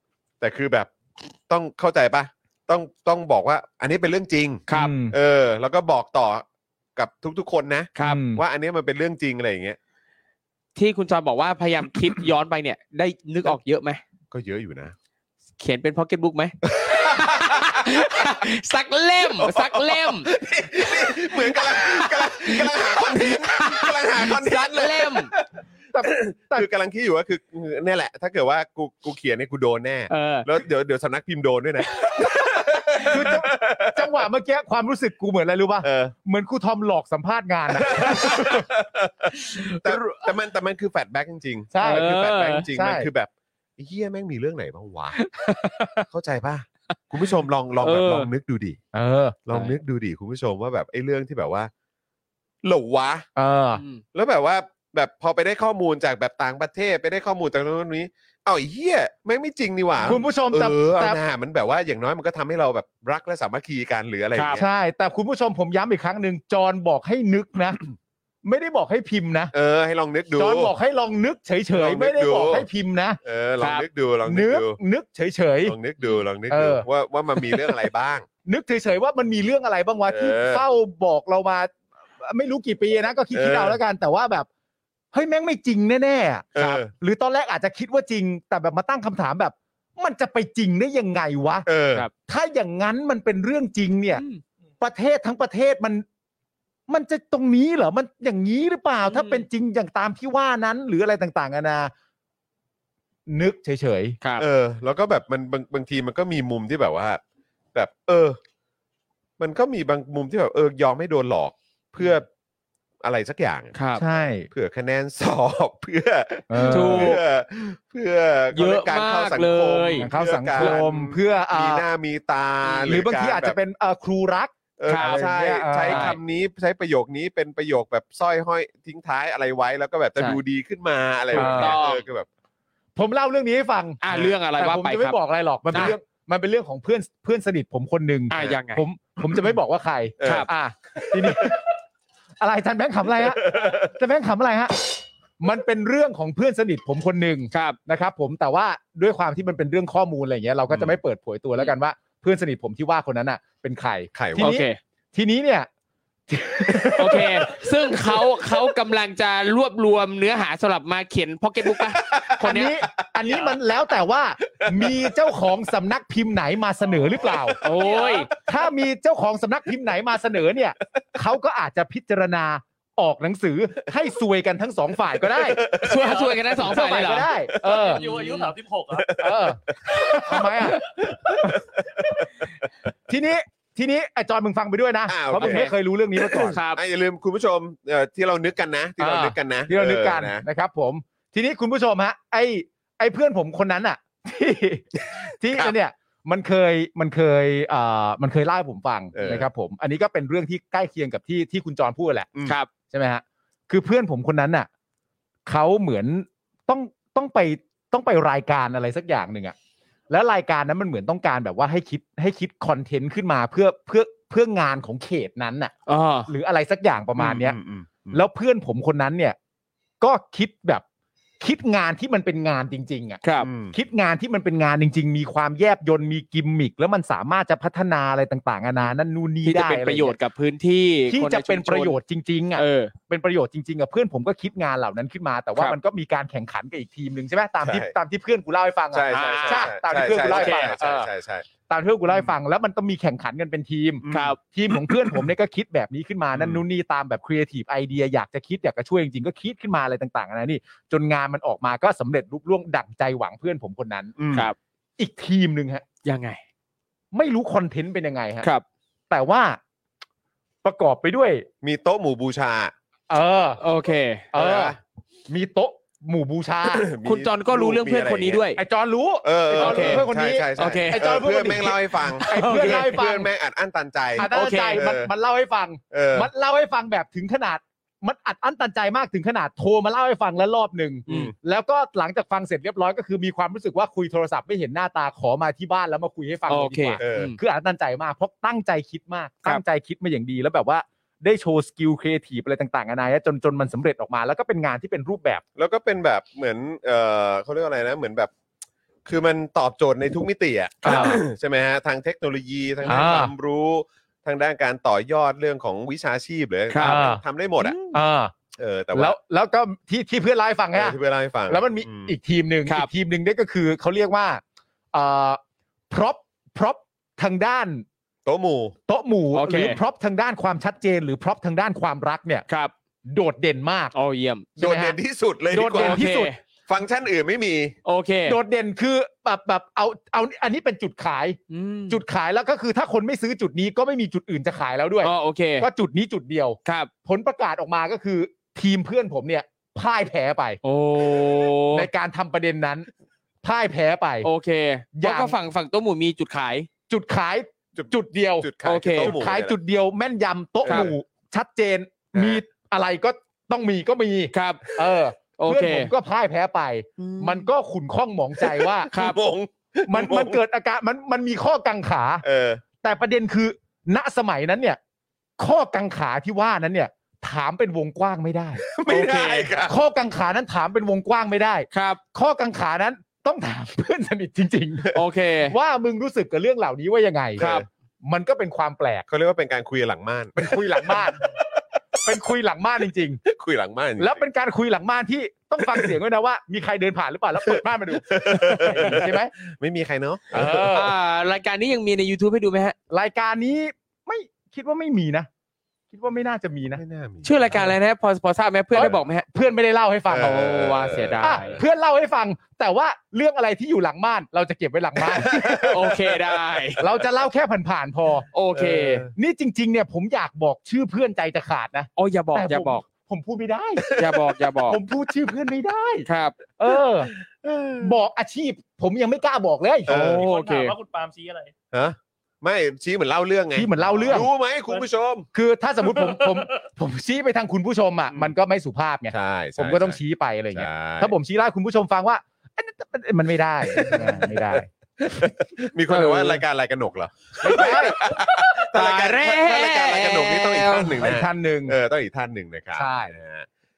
แต่คือแบบต้องเข้าใจปะต้องต้องบอกว่า อันนี้เป็นเรื่องจริง ครับ อืม เออ แล้วก็บอกต่อกับทุกๆคนนะ ครับ อืม ว่าอันเนี้ยมันเป็นเรื่องจริงอะไรอย่างเงี้ย ที่คุณจอนบอกว่าพยายามคิดย้อนไปเนี่ย ได้นึกออกเยอะไหม ก็เยอะอยู่นะ เขียนเป็นพ็อกเก็ต บุ๊กไหม สักเล่ม สักเล่ม เหมือนกำลังกำลังกำลังหาคอนเทนต์ กำลังหาคอนเท สั น ก ต์เลย เล่ม คือกำลังคิดอยู่ว่าคือคือเนี่ยแหละ ถ้าเกิดว่ากูกูเขียนเนี่ยกูโดนแน่ เออ แล้วเดี๋ยวเดี๋ยวสำนักพิมพ์โดนด้วยนะ คือจังจังหวะเมื่อกี้ความรู้สึกกูเหมือนอะไรรู้ป่ะ เออ เหมือนครูทอมหลอกสัมภาษณ์งานอะ แต่แต่มันแต่มันคือแฟลชแบ็กจริงๆ ใช่ มันคือแฟลชแบ็กจริงๆใช่มันคือแบบไอ้เฮียแม่งมีเรื่องไหนบ้าง วะ เข้าใจป่ะ คุณผู้ชมลองลองแบบ เออ ลองนึกดูดิ เออ ลองนึกดูดิคุณผู้ชมว่าแบบไอ้เรื่องที่แบบว่าเหลอวะ เออ อืม แล้วแบบว่าแบบพอไปได้ข้อมูลจากแบบต่างประเทศไปได้ข้อมูลจากโน้นนนี้ เอาไอ้เฮียแม่งไม่จริงนี่หว่า คุณผู้ชมแต่ เออ แต่ เอาหน้ามันแบบว่าอย่างน้อยมันก็ทำให้เราแบบรักและสามัคคีกันหรืออะไรอย่างเงี้ย ใช่ แต่คุณผู้ชมผมย้ำอีกครั้งหนึ่งจอนบอกให้นึกนะ ไม่ได้บอกให้พิมพ์นะ เออ ให้ลองนึกดู จอนบอกให้ลองนึกเฉ ลอยงนึ ๆ ก ไม่ได้บอก ดู ให้พิมพ์นะ เออลอง ครับ นึกดูลองนึ นึ ก ก ดู นึกเฉย ลองนึกดูลองนึก เอ ดู อ ว่าว่ามันมีเรื่องอะไรบ้าง ๆ นึกเฉยๆว่ามันมีเรื่องอะไรบ้างวะ เออ ที่เฝ้าบอกเรามา ไม่รู้กี่ปีนะก็คิด เออ คิดเอาแล้วกัน แต่ว่าแบบเฮ้ยแม่งไม่จริงแน่ๆอะ เออ หรือตอนแรกอาจจะคิดว่าจริง แต่แบบมาตั้งคำถามแบบ มันจะไปจริงได้ยังไงวะ เออ ครับ ถ้าอย่างนั้นมันเป็นเรื่องจริงเนี่ย อืม ประเทศทั้งประเทศมัน มันจะตรงนี้เหรอ มันอย่างนี้หรือเปล่า ถ้า อืม เป็นจริงอย่างตามที่ว่านั้น หรืออะไรต่างๆนานานึกเฉย ครับ เออ แล้วก็แบบมันบางบางทีมันก็มีมุมที่แบบว่า แบบ เออ มันก็มีบางมุมที่แบบเออยอมให้โดนหลอก เพื่ออะไรสักอย่างอะ ครับ ๆ ใช่ เพื่อคะแนนสอบ เพื่อ เออ ถูก เพื่อเพื่อ เยอะ การเข้าสัง มากเล คม ย เข้าสังคมเพื่ เพื่อ อ การ อ่า มีหน้ามีตา หรือบางทีอาจจะเป็นเอ่อครูรัก เออ ครับ ใช่ อะไรอย่างเงี้ย ใช้ เออ คำนี้ใช้ประโยคนี้เป็นประโยคแบบสร้อยห้อยทิ้งท้ายอะไรไว้ แล้วก็แบบจะ ใช่ ดูดีขึ้นมาอะไรแบบ ถู เนี้ยกต้อง เออคือแบบ ผมเล่าเรื่องนี้ให้ฟัง อ่ะเรื่องอะไร แต่ ว่า ผม ไปครัจะไม่ บ บอกอะไรหรอกมันเป็น อ่ะ เรื่องมันเป็นเรื่องของเพื่อนเพื่อนสนิทผมคนหนึ่ง อ่ะยังไง ผมผมจะไม่บอกว่าใคร เออ อ่ะทีนี้ อะไรอาจันแบงค์ขำอะไรฮะ จะแม่งขำอะไรฮะ มันเป็นเรื่องของเพื่อนสนิทผมคนหนึ่ง ครับ นะครับผม แต่ว่าด้วยความที่มันเป็นเรื่องข้อมูลอะไรอย่างเงี้ย เราก็จะไม่เปิดเผยตัวแล้วกันว่า เพื่อนสนิทผมที่ว่าคนนั้นอ่ะ เป็นใคร ไข่ ที โอ วะ นี้ เค ทีนี้เนี่ย โอเค ซึ่งเขาเขากำลังจะรวบรวมเนื้อหาสำหรับมาเขียนพ็อกเก็ตบุ๊กป่ะ ค อั น น เนี้ย นี้ อันนี้มันแล้วแต่ว่า มีเจ้าของสำนักพิมพ์ไหนมาเสนอหรือเปล่า โอ้ย ถ้ามีเจ้าของสำนักพิมพ์ไหนมาเสนอเนี่ย เขาก็อาจจะพิจารณาออกหนังสือให้ซวยกันทั้งสองฝ่ายก็ได้ ช่วยช่วยกันทั้งสองฝ่ายเลยเหรอ ก็ได้ เออ อายุอายุสามสิบหกครับ เออทำไม อ่ะ ทีนี้ทีนี้ไอจอยมึงฟังไปด้วยนะ อ่า เพ โอ ราะ เค มึงไม่เคยรู้เรื่องนี้มาก่อน ครับ อ่ะอย่าลืมคุณผู้ชมเอ่อที่เรานึกกันนะ ที่เรา อ่า นึกกันนะ ที่เรานึกกัน ออนะ นะครับ ผม ทีนี้คุณผู้ชมฮะไอไอเพื่อนผมคนนั้นอ่ะ ที่ที่เนี่ยมันเคยมันเคยเอ่อมันเคยเล่าให้ผมฟังนะครับ ผม อันนี้ก็เป็นเรื่องที่ใกล้เคียงกับที่ที่คุณจรพูดแหละ ครับ ใช่ไหมฮะ คือเพื่อนผมคนนั้นน่ะเขาเหมือนต้องต้องไปต้องไปรายการอะไรสักอย่างหนึ่งอะแล้วรายการนั้นมันเหมือนต้องการแบบว่าให้คิดให้คิดคอนเทนต์ขึ้นมาเพื่อเพื่อเพื่องานของเขตนั้นน่ะ อ๋อ หรืออะไรสักอย่างประมาณเนี้ย อืมอืม แล้วเพื่อนผมคนนั้นเนี่ย ก็คิดแบบคิดงานที่มันเป็นงานจริง ๆ อ่ะ ครับ อืม คิดงานที่มันเป็นงานจริง ๆ มีความแยบยนมีกิมมิคแล้วมันสามารถจะพัฒนาอะไรต่างๆนานานั่นนู่นนี่ ที่จะ ได้ เป็น อไงี้ ประโยชน์กับพื้นที่ ที่ คใ จะเป็น ชุมช ประโยชน์จริงๆอ่ะ เออ เป็นประโยชน์จริงๆอ่ะเพื่อนผมก็คิดงานเหล่านั้นขึ้นมา แต่ว่า ครับ มันก็มีการแข่งขันกับอีกทีมหนึ่งใช่ไหมตามที่ ใช่ ตามที่เพื่อนกูเล่าให้ฟังอ่ะ ใช่ใช่ใช่ ตามที่เพื่อนกูเล่าให้ฟังอะ ใช่ใช่ใช่ ตามที่เพื่อนกูเล่าให้ฟังแล้วมันก็มีแข่งขันกันเป็นทีม ครับ ทีมของเพื่อนผมเนี่ยก็คิดแบบนี้ขึ้นมา นั่น อืม นู่นนี่ตามแบบครีเอทีฟไอเดียอยากจะคิดอยากจะช่วยจริงๆก็คิดขึ้นมาอะไรต่างๆนะนี่ จนงานมันออกมาก็สำเร็จรุล่วงดั่งใจหวังเพื่อนผมคนนั้น อืม ครับ อีกทีมหนึ่งฮะ ยังไง ไม่รู้คอนเทนต์เป็นยังไงฮะ ครับ แต่ว่าประกอบไปด้วย มีโต๊ะหมู่บูชา เออ โอเค เอ เอ อ อ มีโต๊ะหมู่บูชา มี คุณจอนก็รู้เรื่อง มี เพื่อนคนนี้ด้วย ไอจอนรู้ เออ ไอจอน โอเค รู้เพื่อนคนนี้ ใช่ใช่ใช่ โอเค ไอ้จอน เเพื่อน เพื่อแม่นคนนี้งเล่าให้ฟัง ไอเพื่อนเล่าให้ฟั เพื่ ง อนแม่งอัดอั้นตันใจ อัดอั้นใจมัน เออ มันเล่าให้ฟัง เออ มันเล่าให้ฟังแบบถึงขนาด มันอัดอั้นตันใจมากถึงขนาดโทรมาเล่าให้ฟังแล้วรอบหนึ่ง อืม แล้วก็หลังจากฟังเสร็จเรียบร้อยก็คือมีความรู้สึกว่าคุยโทรศัพท์ไม่เห็นหน้าตาขอมาที่บ้านแล้วมาคุยให้ฟังล โอย ดี เค กว่า เอออื ม คืออัดอั้นตันใจมากเพราะตั้งใจคิดมาก ครับ ตั้งใจคิดมาอย่างดีแล้วแบบว่าได้โชว์สกิลครีเอทีฟอะไรต่างๆนานาจนจนมันสำเร็จออกมาแล้วก็เป็นงานที่เป็นรูปแบบ แล้วก็เป็นแบบเหมือนเออเขาเรียกว่าอะไรนะ เหมือนแบบ คือมันตอบโจทย์ในทุกมิติอ่ะ ครับ ใช่ไหมฮะ ทางเทคโนโลยี ทางด้าน อ่า ความรู้ ทางด้านการต่อยอดเรื่องของวิชาชีพหรืออะไร ครับ ทำได้หมดอ่ะ อ่า เออ แต่ แล้ ว่าว แล้วก็ที่ที่เพื่อนเล่าให้ฟัง เอ ฮะ อที่เวลาให้ฟัง แล้วมันมีอีกทีมหนึ่ง ครับ อีกทีมหนึ่งเนี่ยก็คือเขาเรียกว่าพร็อพพร็อพทางด้าน โต๊ะหมู่ โต๊ะหมู่ โอเค หรือพร็อพทางด้านความชัดเจน หรือพร็อพทางด้านความรักเนี่ย ครับ โดดเด่นมาก โอเยี่ยม โดดเด่นที่สุดเลย โด ดี ด ก เด่ ว่า นที่สุด ฟังก์ชันอื่นไม่มี โอเค โดดเด่นคือแบบแบบเอาเอาอันนี้เป็นจุดขาย อืม จุดขายแล้วก็คือถ้าคนไม่ซื้อจุดนี้ก็ไม่มีจุดอื่นจะขายแล้วด้วย อ๋อโอเค ก็จุดนี้จุดเดียว ครับ ผลประกาศออกมาก็คือ ทีมเพื่อนผมเนี่ยพ่ายแพ้ไป โอ้ ในการทำประเด็นนั้นพ่ายแพ้ไป โอเค อ เพ ย่าง ราะก็ฝั่งฝั่งโต๊ะหมู่มีจุดขาย จุดขายจุดเดียว จุดขาย โอเค โต๊ะหจุด มู่ ขาย เนี่ย จุดเดียวแม่นยำโต๊ะ ครั ห บ มู่ชัดเจน อ่ามี มีอะไรก็ต้องมีก็มี ครับ เออ โอ เพื่อน เค ผมก็พ่ายแพ้ไป มันก็ขุนข้องหมองใจว่า ครับ งง มันมันเกิดอาการมันมันมีข้อกังขา เออ แต่ประเด็นคือ ณสมัยนั้นเนี่ย ข้อกังขาที่ว่านั้นเนี่ย ถามเป็นวงกว้างไม่ได้ ไม่ได้ครับ ข้อกังขานั้นถามเป็นวงกว้างไม่ได้ ครับ ข้อกังขานั้นต้องถามเพื่อนสนิทจริง โอเค ๆ ว่ามึงรู้สึกกับเรื่องเหล่านี้ว่ายังไง ครับ มันก็เป็นความแปลก เขาเรียกว่าเป็นการคุยหลังม่าน เป็นคุยหลังบ้าน เป็นคุยหลังบ้านจริง ๆ คุยหลังม่านจริงๆ แล้วเป็นการคุยหลังม่านที่ต้องฟังเสียงด้วยนะว่า มีใครเดินผ่านหรือเปล่าแล้วเปิดม่านมาดู ใช่ไหม ไม่มีใครเนาะ เออ อ่ารายการนี้ยังมีใน YouTube ให้ดูไหมฮะ รายการนี้ไม่คิดว่าไม่มีนะ คิดว่าไม่น่าจะมีนะ ไม่น่ามี ชื่อรายการอะไรนะพอพอทราบไหมเพื่อนได้บอกไหมฮะ เพื่อนไม่ได้เล่าให้ฟัง โว่าเสียดาย อ่ะเพื่อนเล่าให้ฟัง แต่ว่าเรื่องอะไรที่อยู่หลังม่าน เราจะเก็บไว้หลังม่าน โอเคได้ เราจะเล่าแค่ผ่านๆพอ โอเค นี่จริง ๆ เนี่ยผมอยากบอกชื่อเพื่อนใจจะขาดนะ โอ้อย่าบอกอแต่ผมย่าบอก ผมพูดไม่ได้ อย่าบอกอย่าบอก ผมพูดชื่อเพื่อนไม่ได้ ครับ เออ บอกอาชีพ ผมยังไม่กล้าบอกเลย เออ มี โอ คน เค ถามว่าคุณปาล์มชี้อะไร ฮะไม่ชี้เหมือนเล่าเรื่องไง ชี้เหมือนเล่าเรื่อง รู้ไหมคุณผู้ชม คือถ้าสมมติผม ผมผมชี้ไปทางคุณผู้ชมอ่ะ อืม มันก็ไม่สุภาพไง ใช่ใช่ ผมก็ต้อง ใ ชี้ไปอะไรเงี้ย ใช่ ถ้าผมชี้ไล่คุณผู้ชมฟังว่าอันนั้นมันมันไม่ได้ไม่ได้ มีคนบอกว่า เออ รายการอะไรกันหนกเหรอ ไม่ได้ แต่รายการ แล้ว ถ้ารายการอะไรกันหนกนี่ต้องอีกท่านหนึ่ง ไม่ นะ ทันหนึ่ง เออต้องอีกท่านหนึ่งนะครับ ใช่ นะฮะ